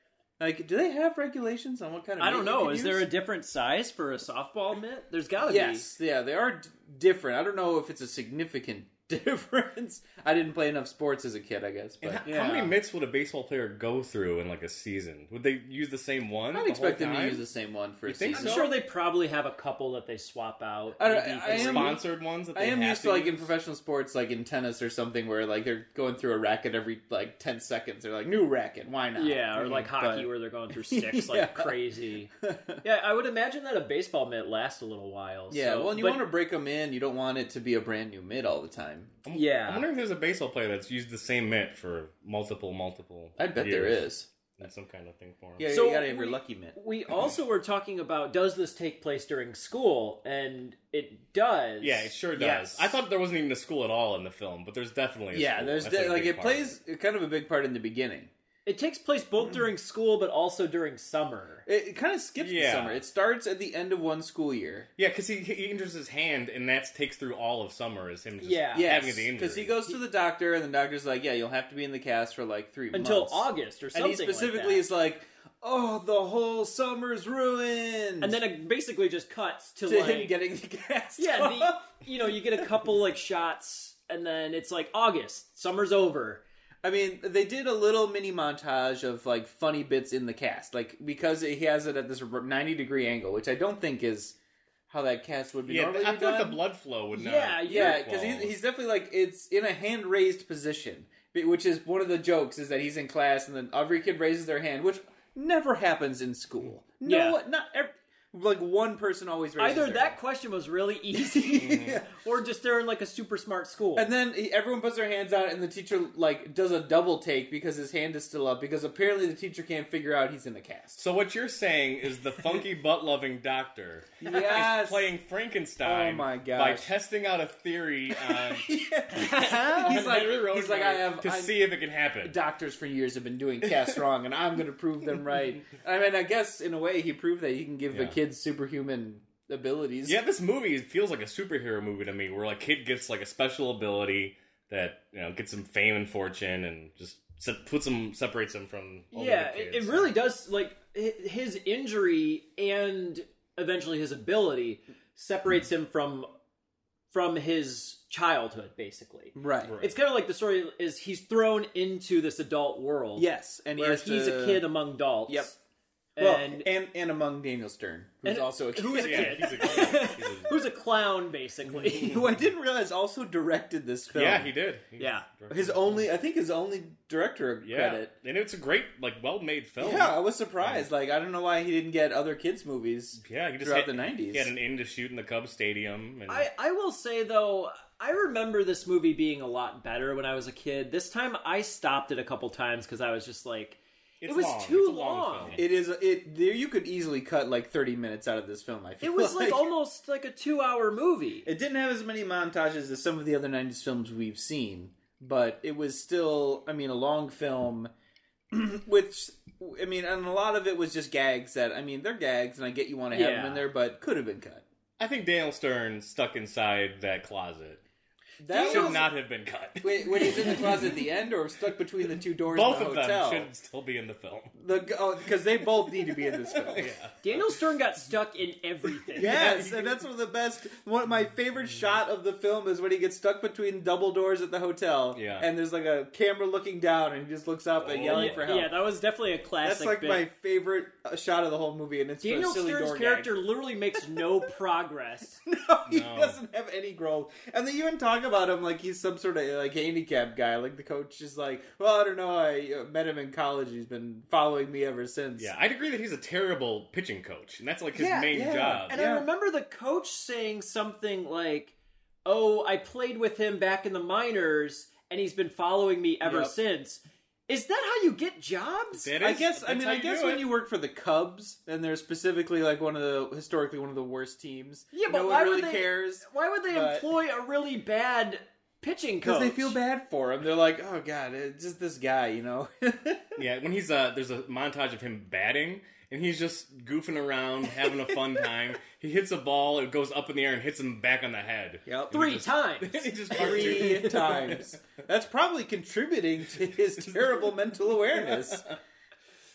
Like, do they have regulations on what kind of? I don't mitt you know. can Is there a use? different size for a softball mitt? There's got to Yes, yeah, they are d- different. I don't know if it's a significant difference. I didn't play enough sports as a kid, I guess, And but how, yeah. how many mitts would a baseball player go through in like a season? Would they use the same one? I'd the expect whole them to time? use the same one for a You think be. season. I'm so? sure they probably have a couple that they swap out. I don't- Maybe I am- sponsored ones. That I they am have used to to like in use? professional sports, like in tennis or something, where like they're going through a racket every like ten seconds. They're like new racket, why not? Yeah, or like Mhm, hockey but- where they're going through sticks Yeah. like crazy. Yeah, I would imagine that a baseball mitt lasts a little while. Yeah, so- well, and you but- want to break them in. You don't want it to be a brand new mid all the time. Yeah, I wonder if there's a baseball player that's used the same mitt for multiple, multiple. I bet there years. is. That's some kind of thing for him. Yeah, So you gotta have your we- lucky mint. We also were talking about does this take place during school, and it does. Yeah, it sure does. Yes. I thought there wasn't even a school at all in the film, but there's definitely a Yeah, school. there's That's, de- a like big it part of plays kind of a big part in the beginning. It takes place both during school, but also during summer. It, it kind of skips Yeah. the summer. It starts at the end of one school year. Yeah, because he, he injures his hand, and that takes through all of summer is him just Yeah. having Yes, the injury. because he goes to the doctor, and the doctor's like, "Yeah, you'll have to be in the cast for like three Until months. August or And something. he specifically like that. is like, "Oh, the whole summer's ruined." and then it basically just cuts to, to like him getting the cast. yeah, the, off. you know, you get a couple like shots, and then it's like August, summer's over. I mean, they did a little mini montage of like funny bits in the cast, like because he has it at this ninety degree angle, which I don't think is how that cast would be. Yeah, Normally I you're feel like the done- blood flow would not. Yeah, Yeah, because well. he's, he's definitely like it's in a hand raised position, bi- which is one of the jokes is that he's in class and then every kid raises their hand, which never happens in school. No, Yeah. not ev- like one person always raises Either their that hand. question was really easy, or just they're in like a super smart school. And then he, everyone puts their hands out, and the teacher like does a double take because his hand is still up because apparently the teacher can't figure out he's in the cast. So what you're saying is the funky butt loving doctor Yes, playing Frankenstein Oh my gosh. by testing out a theory on he's like Henry Roseman he's like I have to I- see if it can happen. doctors for years have been doing casts wrong, and I'm going to prove them right. I mean, I guess in a way he proved that he can give the Yeah. kids superhuman abilities. yeah, this movie feels like a superhero movie to me where like kid gets like a special ability that, you know, gets him fame and fortune and just se- puts him separates him from all the yeah, other it, kids. it really does. Like hi- his injury and eventually his ability separates him from from his childhood. Basically, Right. it's kind of like the story is he's thrown into this adult world. Yes, and he where has he's to- a kid among adults. Yep. Well, and and, and among Daniel Stern, who's And- also a kid, who's a yeah, kid. he's a, he's a- who's a clown basically. who I didn't realize also directed this film. yeah, he did. He Yeah. directed His it. only, I think, his only director yeah. Oh, credit. And it's a great, like, well-made film. Yeah, I was surprised. Like, I don't know why he didn't get other kids' movies. Yeah, he just throughout had, the 90s. He had an in to shoot in the Cubs stadium. And, I, I will say though, I remember this movie being a lot better when I was a kid. This time I stopped it a couple times because I was just like, It's it was long. too It's a long film. It is it there. You could easily cut like thirty minutes out of this film. I feel It was like almost like a two hour movie. It didn't have as many montages as some of the other 90s films we've seen, but it was still, I mean, a long film, which, I mean, and a lot of it was just gags that, I mean, they're gags, and I get you want to have them Yeah. in there, but could have been cut. I think Daniel Stern stuck inside that closet. That Should was- not have been cut. Wait, when he's in the closet at the end, or stuck between the two doors Both in the of hotel. them should still be in the film. The oh, because they both need to be in this film. Daniel Stern got stuck in everything. Yes, and that's one of the best. One of my favorite shot of the film is when he gets stuck between double doors at the hotel. Yeah. and there's like a camera looking down, and he just looks up and Oh, yelling yeah, for help. yeah, that was definitely a classic. that's like bit. my favorite uh, shot of the whole movie, and it's for Daniel a silly Stern's door character literally makes no progress. Gag. No, he No. doesn't have any growth, and they even talk about him like he's some sort of like handicapped guy. Like the coach is like, "Well, I don't know. I uh, met him in college. He's been following me ever since." Yeah, I'd agree that he's a terrible pitching coach, and that's like his Yeah, main yeah. job. And Yeah. I remember the coach saying something like, "Oh, I played with him back in the minors, and he's been following me ever Yep. since." Is that how you get jobs? That I is- guess I that's mean how I guess do when it. you work for the Cubs and they're specifically like one of the historically one of the worst teams. Yeah, no but one why really would they- cares Why would they But- employ a really bad pitching coach? because they feel bad for him. They're like, oh god, it's just this guy, you know. yeah, when he's uh, there's a montage of him batting, and he's just goofing around, having a fun time. He hits a ball, it goes up in the air, and hits him back on the head. Yep. three times. he just Three times. That's probably contributing to his terrible mental awareness.